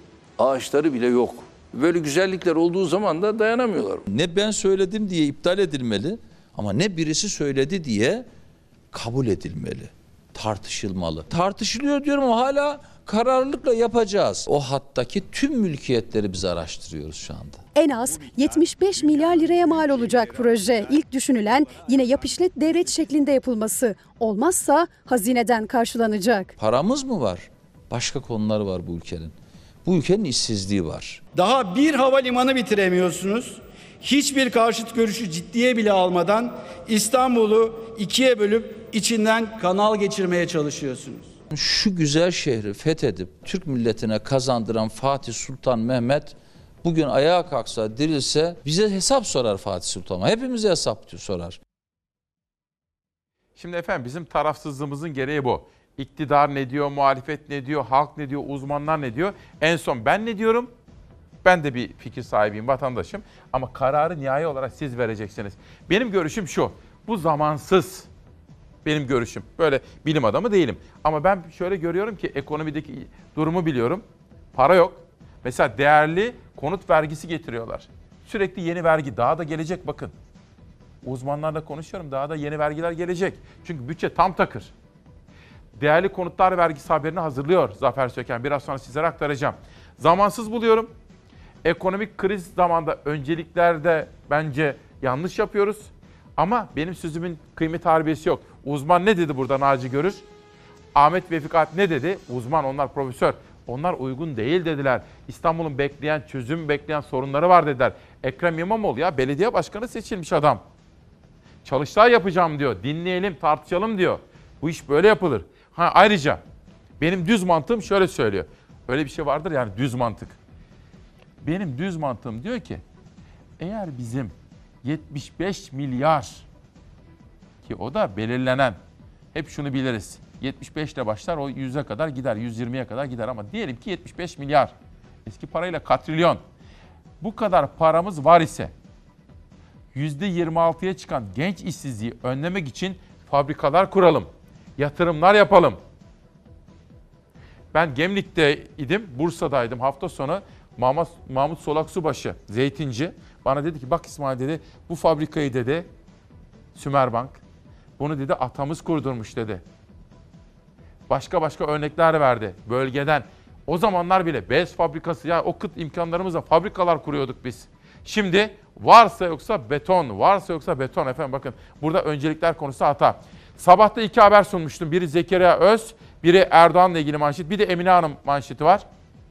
ağaçları bile yok. Böyle güzellikler olduğu zaman da dayanamıyorlar. Ne ben söyledim diye iptal edilmeli ama ne birisi söyledi diye kabul edilmeli. Tartışılmalı. Tartışılıyor diyorum ama hala kararlılıkla yapacağız. O hattaki tüm mülkiyetleri biz araştırıyoruz şu anda. En az 75 milyar liraya mal olacak proje. İlk düşünülen yine yap işlet devlet şeklinde yapılması. Olmazsa hazineden karşılanacak. Paramız mı var? Başka konuları var bu ülkenin. Bu ülkenin işsizliği var. Daha bir havalimanı bitiremiyorsunuz. Hiçbir karşıt görüşü ciddiye bile almadan İstanbul'u ikiye bölüp içinden kanal geçirmeye çalışıyorsunuz. Şu güzel şehri fethedip Türk milletine kazandıran Fatih Sultan Mehmet bugün ayağa kalksa, dirilse bize hesap sorar Fatih Sultan. Hepimize hesap sorar. Şimdi efendim bizim tarafsızlığımızın gereği bu. İktidar ne diyor, muhalefet ne diyor, halk ne diyor, uzmanlar ne diyor. En son ben ne diyorum? Ben de bir fikir sahibiyim, vatandaşım. Ama kararı nihai olarak siz vereceksiniz. Benim görüşüm şu, bu zamansız. Benim görüşüm. Böyle bilim adamı değilim. Ama ben şöyle görüyorum ki ekonomideki durumu biliyorum. Para yok. Mesela değerli konut vergisi getiriyorlar. Sürekli yeni vergi daha da gelecek bakın. Uzmanlarla konuşuyorum daha da yeni vergiler gelecek. Çünkü bütçe tam takır. Değerli konutlar vergisi haberini hazırlıyor Zafer Söken. Biraz sonra sizlere aktaracağım. Zamansız buluyorum. Ekonomik kriz zamanda önceliklerde bence yanlış yapıyoruz. Ama benim sözümün kıymet harbiyesi yok. Uzman ne dedi burada Naci Görür? Ahmet Vefikat ne dedi? Uzman onlar profesör. Onlar uygun değil dediler. İstanbul'un bekleyen, çözüm bekleyen sorunları var dediler. Ekrem İmamoğlu ya belediye başkanı seçilmiş adam. Çalıştay yapacağım diyor. Dinleyelim, tartışalım diyor. Bu iş böyle yapılır. Ha ayrıca benim düz mantığım şöyle söylüyor. Öyle bir şey vardır yani düz mantık. Benim düz mantığım diyor ki eğer bizim 75 milyar ki o da belirlenen hep şunu biliriz. 75 ile başlar o 100'e kadar gider, 120'ye kadar gider ama diyelim ki 75 milyar. Eski parayla katrilyon. Bu kadar paramız var ise %26'ya çıkan genç işsizliği önlemek için fabrikalar kuralım. Yatırımlar yapalım. Ben Gemlik'te idim, Bursa'daydım hafta sonu. Mahmut, Mahmut Solak Subaşı, zeytinci. Bana dedi ki bak İsmail dedi bu fabrikayı dedi Sümerbank. Bunu dedi atamız kurdurmuş dedi. Başka başka örnekler verdi bölgeden. O zamanlar bile bez fabrikası ya o kıt imkanlarımızla fabrikalar kuruyorduk biz. Şimdi varsa yoksa beton, varsa yoksa beton efendim bakın burada öncelikler konusu hata. Sabahta iki haber sunmuştum. Biri Zekeriya Öz, biri Erdoğan'la ilgili manşet, bir de Emine Hanım manşeti var.